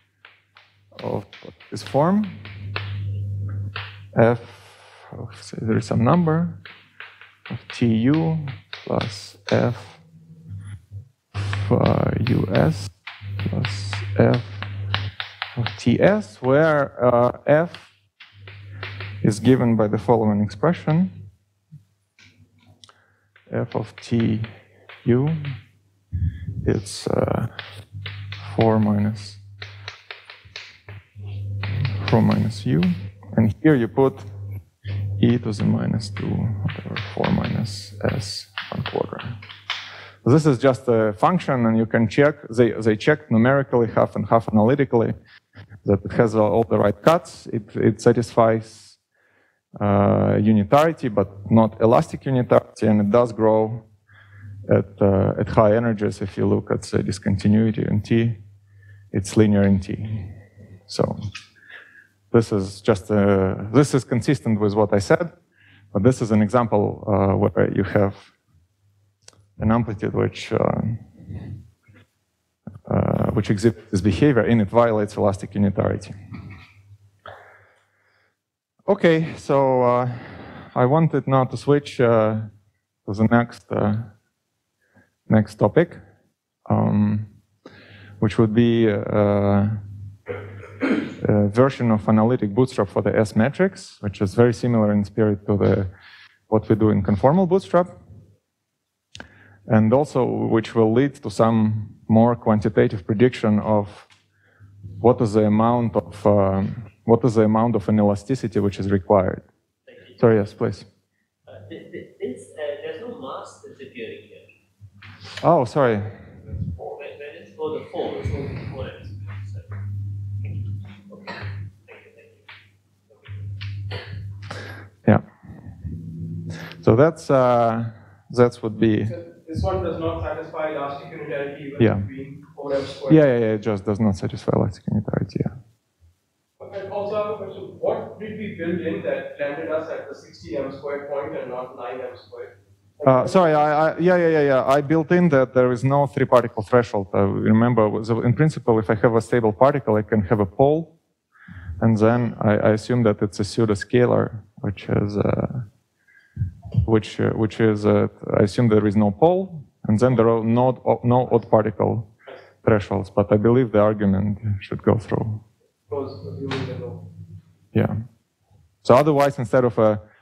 of this form. F, of, say there is some number of Tu plus F uh, Us plus F of Ts, where uh, F is given by the following expression f of t u it's uh, 4 minus 4 minus u. And here you put e to the minus 2 whatever 4 minus s one quarter. This is just a function and you can check they, they check numerically half and half analytically that it has all the right cuts. It, it satisfies unitarity, but not elastic unitarity, and it does grow at, uh, at high energies. If you look at the discontinuity in T, it's linear in T. So this is just a, this is consistent with what I said, but this is an example uh, where you have an amplitude which uh, uh, which exhibits this behavior and it violates elastic unitarity. Okay, so uh, I wanted now to switch uh, to the next uh, next topic, um, which would be uh, a version of analytic bootstrap for the S matrix, which is very similar in spirit to the what we do in conformal bootstrap, and also which will lead to some more quantitative prediction of what is the amount of um, what is the amount of inelasticity which is required. Sorry, yes, please. Uh, th- th- this, uh, there's no mass that's appearing here. Oh, sorry. Where, where is the four? So the four Okay. Thank you. Thank you. Yeah. So that's uh, that's would be So this one does not satisfy elastic unitarity even Yeah. between 4m squared. Yeah, yeah, yeah, it just does not satisfy elastic unitarity, yeah. And also, I have a question. What did we build in that landed us at the 60m squared point and not 9m squared? Uh, sorry, I, I, yeah, yeah, yeah, yeah. I built in that there is no three particle threshold. Uh, remember, so in principle, if I have a stable particle, I can have a pole, and then I, I assume that it's a pseudoscalar, which is, uh, which, uh, which is, uh, I assume there is no pole, and then there are no, no odd particle thresholds. But I believe the argument should go through. Because assuming the no. Yeah. So otherwise, instead of a